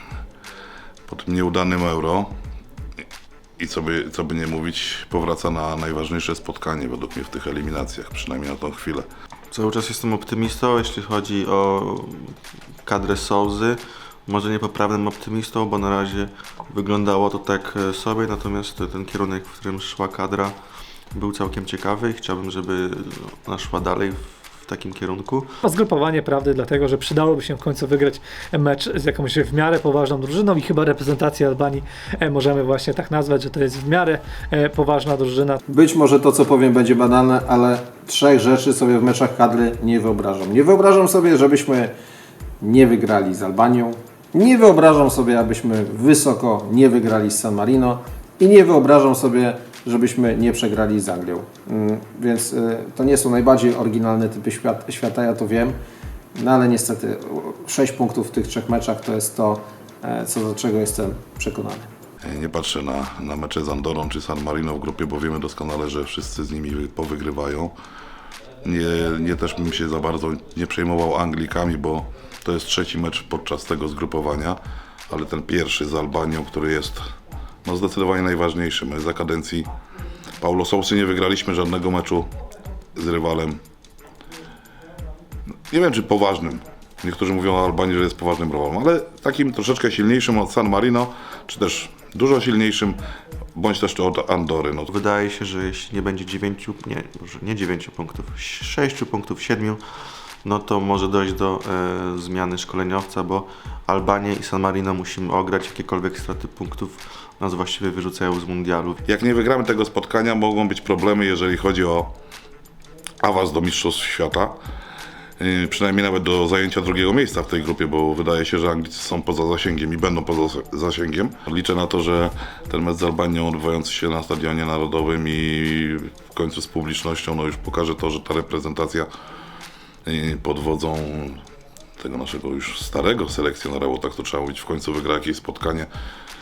po tym nieudanym euro. I co by, co by nie mówić, powraca na najważniejsze spotkanie według mnie w tych eliminacjach, przynajmniej na tą chwilę. Cały czas jestem optymistą, jeśli chodzi o kadrę Souzy. Może niepoprawnym optymistą, bo na razie wyglądało to tak e, sobie, natomiast ten kierunek, w którym szła kadra, był całkiem ciekawy i chciałbym, żeby ona szła dalej takim kierunku. Zgrupowanie prawdy, dlatego że przydałoby się w końcu wygrać mecz z jakąś w miarę poważną drużyną i chyba reprezentacja Albanii e, możemy właśnie tak nazwać, że to jest w miarę e, poważna drużyna. Być może to, co powiem, będzie banalne, ale trzech rzeczy sobie w meczach kadry nie wyobrażam. Nie wyobrażam sobie, żebyśmy nie wygrali z Albanią. Nie wyobrażam sobie, abyśmy wysoko nie wygrali z San Marino. I nie wyobrażam sobie, żebyśmy nie przegrali z Anglią. Mm, Więc y, to nie są najbardziej oryginalne typy świat, świata, ja to wiem. No ale niestety 6 punktów w tych trzech meczach to jest to, e, co do czego jestem przekonany. Nie patrzę na, na mecze z Andorą czy San Marino w grupie, bo wiemy doskonale, że wszyscy z nimi wy- powygrywają. Nie, nie też bym się za bardzo nie przejmował Anglikami, bo to jest trzeci mecz podczas tego zgrupowania, ale ten pierwszy z Albanią, który jest no zdecydowanie najważniejszy. My za kadencji Paulo Sousy nie wygraliśmy żadnego meczu z rywalem. Nie wiem, czy poważnym. Niektórzy mówią o Albanii, że jest poważnym rywalem, ale takim troszeczkę silniejszym od San Marino, czy też dużo silniejszym, bądź też od Andory. No, Wydaje się, że jeśli nie będzie 9, nie, może nie 9 punktów, 6 punktów, 7, no to może dojść do e, zmiany szkoleniowca, bo Albanię i San Marino musimy ograć, jakiekolwiek straty punktów nas właściwie wyrzucają z mundialu. jak nie wygramy tego spotkania, mogą być problemy, jeżeli chodzi o awans do Mistrzostw Świata. Yy, Przynajmniej nawet do zajęcia drugiego miejsca w tej grupie, bo wydaje się, że Anglicy są poza zasięgiem i będą poza zasięgiem. Liczę na to, że ten mecz z Albanią odbywający się na Stadionie Narodowym i w końcu z publicznością no już pokaże to, że ta reprezentacja pod wodzą tego naszego już starego selekcjonera, bo tak to trzeba mówić, w końcu wygra jakieś spotkanie